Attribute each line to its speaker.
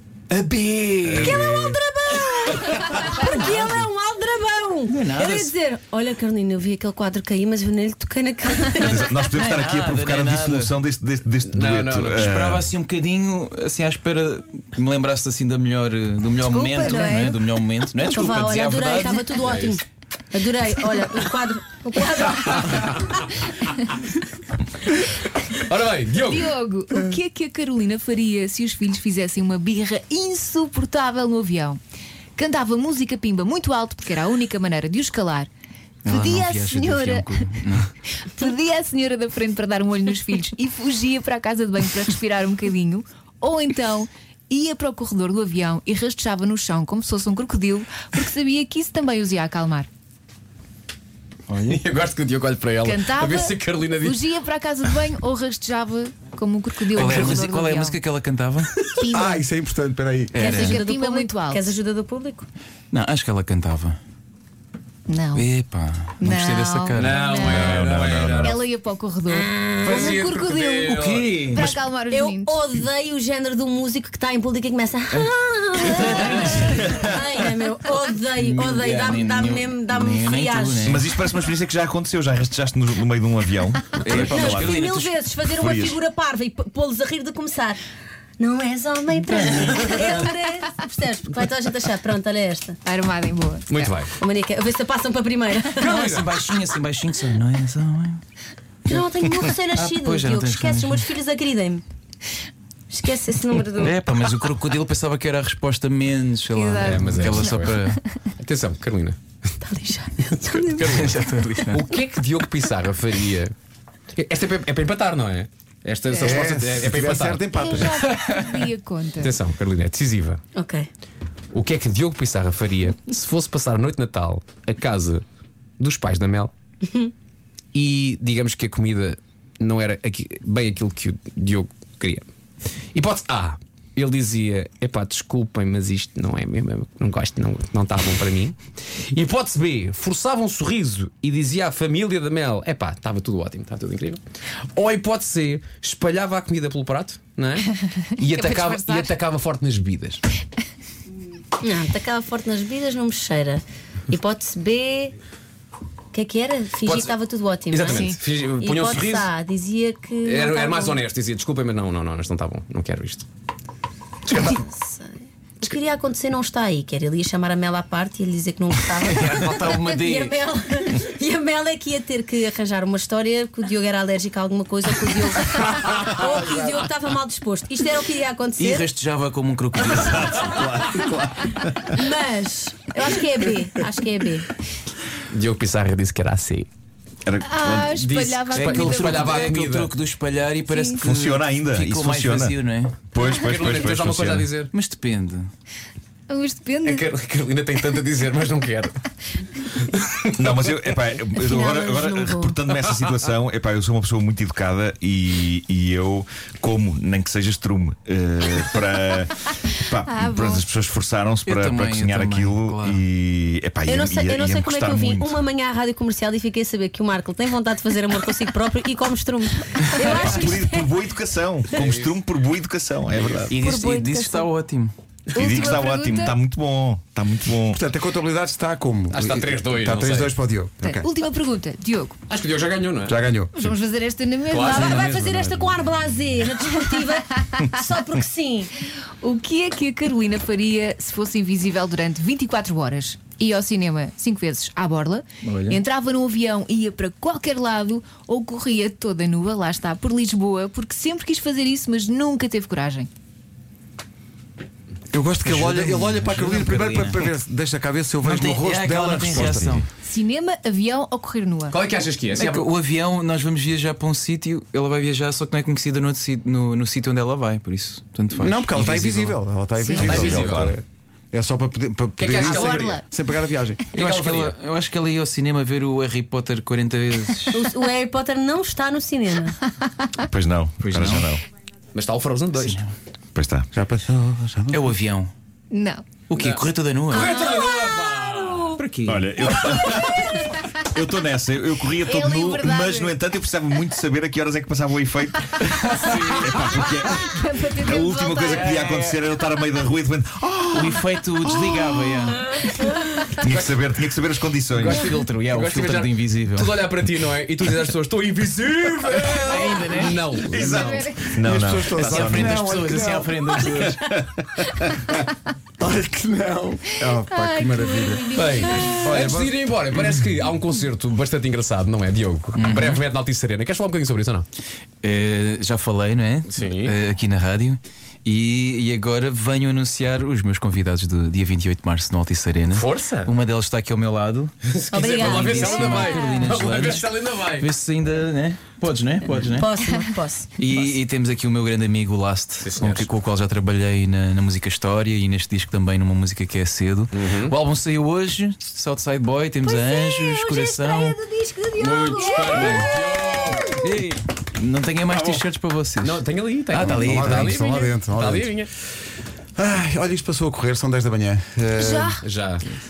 Speaker 1: É,
Speaker 2: Porque ele é um aldrabão! não!
Speaker 3: Não é nada.
Speaker 2: Eu ia dizer: Olha, Carolina, eu vi aquele quadro cair, mas eu nem lhe toquei na
Speaker 3: é
Speaker 2: cara.
Speaker 4: Atenção, Nós podemos estar aqui a
Speaker 3: nada,
Speaker 4: provocar a
Speaker 3: nem nada.
Speaker 4: dissolução deste, deste, deste
Speaker 5: Não,
Speaker 4: dueto.
Speaker 5: não, não.
Speaker 4: Eh,
Speaker 3: Esperava assim um bocadinho, assim à espera que me lembrasse assim da melhor, eh, do melhor
Speaker 2: Desculpa,
Speaker 3: momento,
Speaker 2: não é?
Speaker 3: Do melhor momento, não é?
Speaker 2: Então
Speaker 3: Desculpa,
Speaker 2: vá, olha,
Speaker 3: dizia a
Speaker 2: adorei,
Speaker 3: verdade. É
Speaker 2: estava tudo ótimo. Adorei, olha, o quadro. O quadro.
Speaker 5: Ora bem, Diogo.
Speaker 6: Diogo, o que é que a Carolina faria se os filhos fizessem uma birra insuportável no avião? Cantava música pimba muito alto, porque era a única maneira de os calar.
Speaker 3: Ela não
Speaker 6: Pedia à
Speaker 3: viaja de avião
Speaker 6: senhora.
Speaker 3: com-
Speaker 6: Pedia à senhora da frente para dar um olho nos filhos e fugia para a casa de banho para respirar um bocadinho, ou então ia para o corredor do avião e rastejava no chão como se fosse um crocodilo, porque sabia que isso também os ia acalmar.
Speaker 3: Olha,
Speaker 5: Eu gosto que o Diogo olhe para ela.
Speaker 6: Cantava,
Speaker 5: a ver se a Carolina diz.
Speaker 6: fugia para a casa de banho ou rastejava como um crocodilo.
Speaker 3: qual
Speaker 6: no
Speaker 3: é a
Speaker 6: corredor
Speaker 3: música-
Speaker 6: do
Speaker 3: qual é a
Speaker 6: avião.
Speaker 3: música que ela cantava?
Speaker 6: Pimba.
Speaker 1: Ah, isso é importante, espera aí.
Speaker 2: Queres
Speaker 3: Era.
Speaker 2: ajuda do público?
Speaker 6: Pimba é muito alto.
Speaker 2: Queres ajuda do público?
Speaker 3: Não, acho que ela cantava.
Speaker 6: Não.
Speaker 3: Epá, não, gostei
Speaker 6: Não.
Speaker 3: dessa cara.
Speaker 5: Não,
Speaker 6: Não,
Speaker 5: é, não, é, não. Ah,
Speaker 6: Ela ia para o corredor como
Speaker 5: Fazia
Speaker 6: um crocodilo
Speaker 5: crocodilo.
Speaker 3: O quê?
Speaker 6: para acalmar os
Speaker 2: Eu
Speaker 6: meninos.
Speaker 2: odeio o género do músico que está em público e
Speaker 3: É.
Speaker 2: começa. "Ah, Ai, meu, odeio, odeio, dá-me dá
Speaker 3: Nem-
Speaker 2: mesmo,
Speaker 3: nem-
Speaker 2: dá-me
Speaker 3: nem tu,
Speaker 2: friagem.
Speaker 3: né?
Speaker 4: Mas isto parece uma experiência que já aconteceu, já rastejaste no, no meio de um avião.
Speaker 3: É, pá,
Speaker 2: Não,
Speaker 3: mas
Speaker 2: eu
Speaker 3: Carolina,
Speaker 2: prefiro mil
Speaker 3: tu-
Speaker 2: vezes fazer uma
Speaker 4: preferias?
Speaker 2: figura parva e p- pô-los a rir de começar. Não és homem para mim. Eu mereço. Percebes? Porque vai toda a gente achar. Pronto, olha esta.
Speaker 6: Armada em boa. Tá.
Speaker 5: Muito bem.
Speaker 2: A Manica, a ver se a passam para a primeira.
Speaker 3: Não, assim baixinho, assim baixinho, só não é só.
Speaker 2: Não, tenho meu recém-nascido,
Speaker 3: Ah, pois, já não
Speaker 2: Diogo.
Speaker 3: tens
Speaker 2: Esquece, os
Speaker 3: família.
Speaker 2: meus filhos agridem-me. Esquece esse número do.
Speaker 3: É pá, mas o crocodilo pensava que era a resposta menos, sei lá.
Speaker 6: Exato. É,
Speaker 5: mas é
Speaker 3: Aquela
Speaker 5: isso,
Speaker 3: só
Speaker 5: é
Speaker 3: para.
Speaker 5: Atenção, Carolina.
Speaker 2: Está Tá lixado.
Speaker 3: Já estou ali.
Speaker 5: O que é que Diogo Pissarra faria? Esta é para, é para empatar, não é? Esta essa resposta é, é para empatar.
Speaker 1: certo,
Speaker 6: Eu
Speaker 1: empata.
Speaker 6: já perdi a conta.
Speaker 5: Atenção, Carolina, é decisiva.
Speaker 2: Ok.
Speaker 5: O que é que Diogo Pissarra faria se fosse passar a noite de Natal a casa dos pais da Mel e digamos que a comida não era aqui- bem aquilo que o Diogo queria? Hipótese A. Ele dizia: Epá, desculpem, mas isto não é mesmo, eu não gosto, não está não tá bom para mim. Hipótese B. Forçava um sorriso e dizia à família da Mel: Epá, estava tudo ótimo, estava tudo incrível. Ou hipótese C. Espalhava a comida pelo prato não é? e,
Speaker 6: para
Speaker 5: atacava, e
Speaker 6: disfarçar.
Speaker 5: atacava forte nas bebidas.
Speaker 2: Não, tacava forte nas bebidas, não me cheira. Hipótese B. O que é que era? Fingi que
Speaker 5: Hipótese-
Speaker 2: estava tudo ótimo.
Speaker 5: Exatamente.
Speaker 2: não é?
Speaker 5: Fingi-
Speaker 2: E
Speaker 5: punha um
Speaker 2: hipótese
Speaker 5: sorriso.
Speaker 2: A, dizia que. não
Speaker 3: tá
Speaker 5: Era,
Speaker 2: estava
Speaker 5: era mais
Speaker 2: bom.
Speaker 5: honesto, dizia desculpem, mas não, não, não, isto não está bom, não quero isto.
Speaker 2: O que iria acontecer não está aí, quer ele ia chamar a Mel à parte e lhe dizer que não gostava.
Speaker 3: Faltava uma
Speaker 2: E a,
Speaker 3: D.
Speaker 2: Mel, e a Mel é que ia ter que arranjar uma história que o Diogo era alérgico a alguma coisa ou que o Diogo, ou que o Diogo estava mal disposto. Isto era o que iria
Speaker 3: E
Speaker 2: acontecer,
Speaker 3: rastejava como um crocodilo.
Speaker 2: mas eu acho que é B. Acho que é B.
Speaker 5: Diogo Pissarra disse que era assim.
Speaker 4: Era-
Speaker 6: Ah, espalhava
Speaker 5: Disse que
Speaker 6: a
Speaker 5: aquele
Speaker 6: comida.
Speaker 5: espalhava a
Speaker 3: é aquele
Speaker 5: comida.
Speaker 3: truque do espalhar e parece que.
Speaker 4: Funciona ainda,
Speaker 3: Ficou
Speaker 4: isso
Speaker 3: mais
Speaker 4: funciona.
Speaker 3: vazio, não é?
Speaker 4: Pois, pois, pois,
Speaker 5: Carolina,
Speaker 4: pois,
Speaker 5: tens alguma coisa a
Speaker 4: funciona.
Speaker 5: dizer?
Speaker 3: Mas depende.
Speaker 6: Mas
Speaker 5: A
Speaker 6: depende.
Speaker 5: Car- Carolina tem tanto a dizer, mas não quero.
Speaker 4: Não, mas eu, epá, eu- eu agora,
Speaker 2: não
Speaker 4: agora
Speaker 2: julgo.
Speaker 4: reportando-me a essa situação, epá, eu sou uma pessoa muito educada e, e eu como, nem que seja estrume, eh, para, pá, pronto, as pessoas esforçaram-se
Speaker 3: Eu
Speaker 4: para,
Speaker 3: também,
Speaker 4: para
Speaker 3: eu
Speaker 4: cozinhar
Speaker 3: também,
Speaker 4: aquilo
Speaker 3: claro.
Speaker 4: e epá,
Speaker 2: Eu
Speaker 4: ia-
Speaker 2: não sei,
Speaker 4: ia-
Speaker 2: eu não sei
Speaker 4: ia-me
Speaker 2: como é que eu
Speaker 4: custar
Speaker 2: vim
Speaker 4: muito.
Speaker 2: uma manhã à rádio comercial e fiquei a saber que o Marco tem vontade de fazer amor consigo próprio e come estrume. Eu acho que
Speaker 4: Por,
Speaker 2: isto
Speaker 4: por boa educação, como estrume por boa educação, é verdade.
Speaker 3: E disse
Speaker 6: boa
Speaker 3: e disse que está ótimo.
Speaker 4: E digo que está
Speaker 6: Última
Speaker 4: ótimo,
Speaker 6: pergunta.
Speaker 4: está muito bom, está muito bom.
Speaker 1: Portanto, a contabilidade está como? É,
Speaker 5: Acho que está 3-2,
Speaker 1: Está
Speaker 5: não
Speaker 1: 3-2 para o Diogo.
Speaker 6: Portanto,
Speaker 1: Ok.
Speaker 6: Tá, Última pergunta, Diogo.
Speaker 5: Acho que o Diogo já ganhou, não é?
Speaker 1: Já ganhou.
Speaker 6: Mas Vamos fazer esta na mesma.
Speaker 5: Claro.
Speaker 2: Vai, vai
Speaker 3: mesmo,
Speaker 2: fazer
Speaker 3: não é?
Speaker 2: esta com ar blasé na desportiva só porque sim.
Speaker 6: O que é que a Carolina faria se fosse invisível durante 24 horas? Ia ao cinema 5 vezes à borla,
Speaker 3: Olha.
Speaker 6: entrava num avião, ia para qualquer lado ou corria toda nua, lá está, por Lisboa, porque sempre quis fazer isso, mas nunca teve coragem.
Speaker 1: Eu gosto que ele olha, ele olha para a Carolina
Speaker 3: Ajuda-me,
Speaker 1: primeiro para, para
Speaker 3: Carolina.
Speaker 1: ver se deixa cá ver se eu
Speaker 3: Não
Speaker 1: vejo
Speaker 3: tem-
Speaker 1: no rosto
Speaker 3: é, aquela
Speaker 1: dela a
Speaker 3: não tem
Speaker 1: resposta.
Speaker 3: reação.
Speaker 6: Cinema, avião ou correr nua?
Speaker 5: Qual é que achas que é? Se
Speaker 3: É que
Speaker 5: há-
Speaker 3: o avião, nós vamos viajar para um sítio, ela vai viajar, só que não é conhecida no, outro sítio- no, no sítio onde ela vai, por isso. Tanto faz.
Speaker 1: Não, porque ela está invisível. Ela está invisível.
Speaker 5: Está invisível, claro.
Speaker 1: É só para poder, para
Speaker 5: que é que
Speaker 1: poder
Speaker 5: achas
Speaker 1: ir
Speaker 5: que ela
Speaker 1: sem-
Speaker 6: faria?
Speaker 1: sem pagar a viagem.
Speaker 3: Eu acho, que ela, eu acho que ela ia ao cinema ver o Harry Potter 40 vezes.
Speaker 2: O, o Harry Potter não está no cinema.
Speaker 4: Pois não,
Speaker 3: Pois
Speaker 4: agora
Speaker 3: não.
Speaker 4: já não.
Speaker 5: Mas está o Frozen 2.
Speaker 4: Pois está.
Speaker 1: Já passou, já não.
Speaker 3: É o avião.
Speaker 6: Não.
Speaker 3: O quê? Correr toda nua?
Speaker 5: Claro!
Speaker 3: Por aqui.
Speaker 4: Olha, eu, eu estou nessa. Eu, eu corria todo
Speaker 6: É
Speaker 4: nu,
Speaker 6: liberdade.
Speaker 4: mas no entanto eu precisava muito de saber a que horas é que passava o efeito. Epá, porque a última coisa que podia acontecer era eu estar a meio da rua e de repente. "Oh,
Speaker 3: O efeito desligava, é. yeah.
Speaker 4: tinha que saber, tinha que saber as condições.
Speaker 3: O filtro, yeah, o
Speaker 5: Gosto é um de
Speaker 3: filtro
Speaker 5: imaginar
Speaker 3: de invisível.
Speaker 5: Tudo olhar para ti, não é? E tu dizes às pessoas: estou invisível! Ainda, né? Não.
Speaker 4: Exato.
Speaker 1: E
Speaker 4: Não,
Speaker 1: as
Speaker 4: não.
Speaker 1: pessoas estão
Speaker 3: Assim
Speaker 1: só,
Speaker 3: à frente das
Speaker 1: "Não, olha
Speaker 3: pessoas,
Speaker 1: que
Speaker 3: assim
Speaker 1: não,
Speaker 3: à frente das pessoas.
Speaker 1: Olha que não. Oh, pá, que maravilha.
Speaker 5: Bem, antes de ir embora, parece que há um concerto bastante engraçado, não é, Diogo?
Speaker 3: Uhum.
Speaker 5: Brevemente na Altice Arena. Queres falar um bocadinho sobre isso ou não?
Speaker 3: Eh, já falei, não é?
Speaker 5: Sim.
Speaker 3: Eh, aqui na rádio. E, e agora venho anunciar os meus convidados do dia 28 de março no Altice Arena.
Speaker 5: Força!
Speaker 3: Uma delas está aqui ao meu lado.
Speaker 2: Obrigada.
Speaker 5: Vamos ver se ela ainda vai.
Speaker 3: Carolina
Speaker 5: Vamos ver
Speaker 3: Joanes.
Speaker 5: se ela ainda vai.
Speaker 3: Vê se ainda, né? Podes, né? Podes, né?
Speaker 2: Posso, posso.
Speaker 3: E, e temos aqui o meu grande amigo Last, com,
Speaker 5: senhores.
Speaker 3: que- com o qual já trabalhei na, na música História e neste disco também numa música que é cedo.
Speaker 5: Uhum.
Speaker 3: O álbum saiu hoje, Southside Boy, temos a Anjos, Coração.
Speaker 2: do disco do Diogo.
Speaker 3: Ei, não tenho mais t-shirts para vocês.
Speaker 5: Tá Não, tem ali, tem
Speaker 3: Ah, tá ali,
Speaker 1: Lá
Speaker 3: tá
Speaker 1: dentro,
Speaker 3: ali.
Speaker 1: estão lá
Speaker 5: minha.
Speaker 1: dentro, estão lá
Speaker 5: Tá ali,
Speaker 1: dentro.
Speaker 5: minha.
Speaker 1: Ai, olha, isto passou a correr, são 10 da manhã. Eh,
Speaker 5: Já.